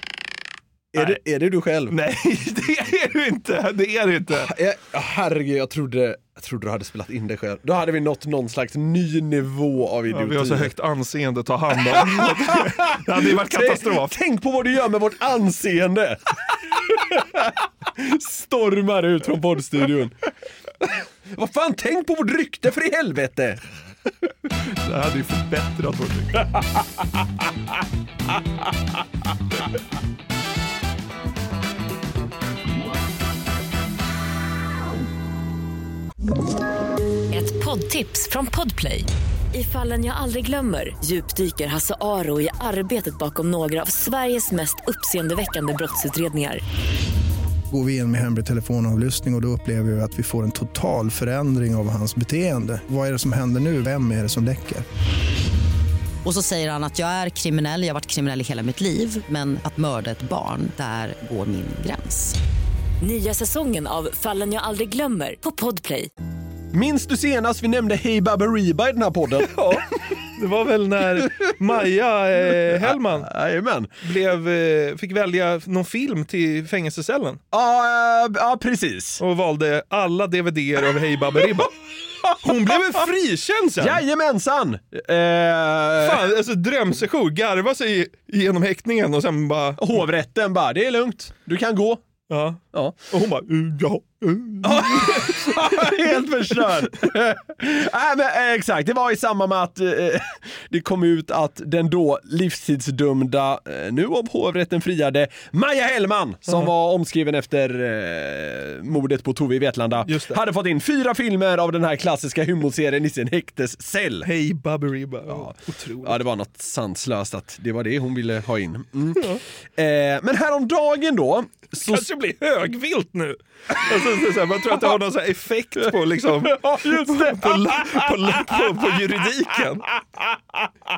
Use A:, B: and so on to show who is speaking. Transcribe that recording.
A: Är
B: Nej.
A: det, är det du själv?
B: Nej, det är du inte. Det är du inte.
A: Jag, ja, herregud, jag trodde, jag trodde du hade spelat in dig själv. Då hade vi nått någon slags ny nivå av
B: Ja,
A: idioti.
B: vi har så högt anseende att ta hand om. Det hade ju varit katastrof.
A: Tänk, tänk på vad du gör med vårt anseende! Stormar ut från poddstudion. vad fan, tänk på vårt rykte för i helvete!
B: Det hade ju förbättrat vårt liv.
C: Ett poddtips från Podplay. I fallen jag aldrig glömmer djupdyker Hasse Aro i arbetet bakom några av Sveriges mest uppseendeväckande brottsutredningar.
D: Går vi in med hemlig telefonavlyssning och, och då upplever vi att vi får en total förändring av hans beteende. Vad är det som händer nu? Vem är det som läcker?
E: Och så säger han att jag är kriminell, jag har varit kriminell i hela mitt liv men att mörda ett barn, där går min gräns.
C: Nya säsongen av Fallen jag aldrig glömmer på Podplay.
A: Minns du senast vi nämnde Hey Baberiba i den här podden?
B: Ja, det var väl när Maja eh, Hellman blev, eh, fick välja någon film till fängelsecellen.
A: Ja, ah, precis.
B: Och valde alla DVDer av Hey Baberiba. Hon blev en frikänd sen!
A: Jajamensan! Eh,
B: Fan, alltså drömsession. Garva sig genom häktningen och sen bara...
A: Hovrätten bara, det är lugnt. Du kan gå.
B: Ja.
A: ja.
B: Och hon bara, "Mm, ja. mm."
A: Helt förstörd! Nej men eh, exakt, det var i samband med att eh, det kom ut att den då livstidsdömda, eh, nu av hovrätten friade, Maja Hellman, som
B: Mhm.
A: var omskriven efter eh, mordet på Tove i Vetlanda, hade fått in fyra filmer av den här klassiska humorserien i sin häktescell.
B: Hej Baberiba. Ja.
A: Ja, det var något sanslöst att det var det hon ville ha in. Mm. Eh, men häromdagen då... Så...
B: Kanske blir högvilt nu. Alltså, så, så här, man tror att det har någon så här effekt på liksom...
A: Ja, just det.
B: På, på, på, på juridiken.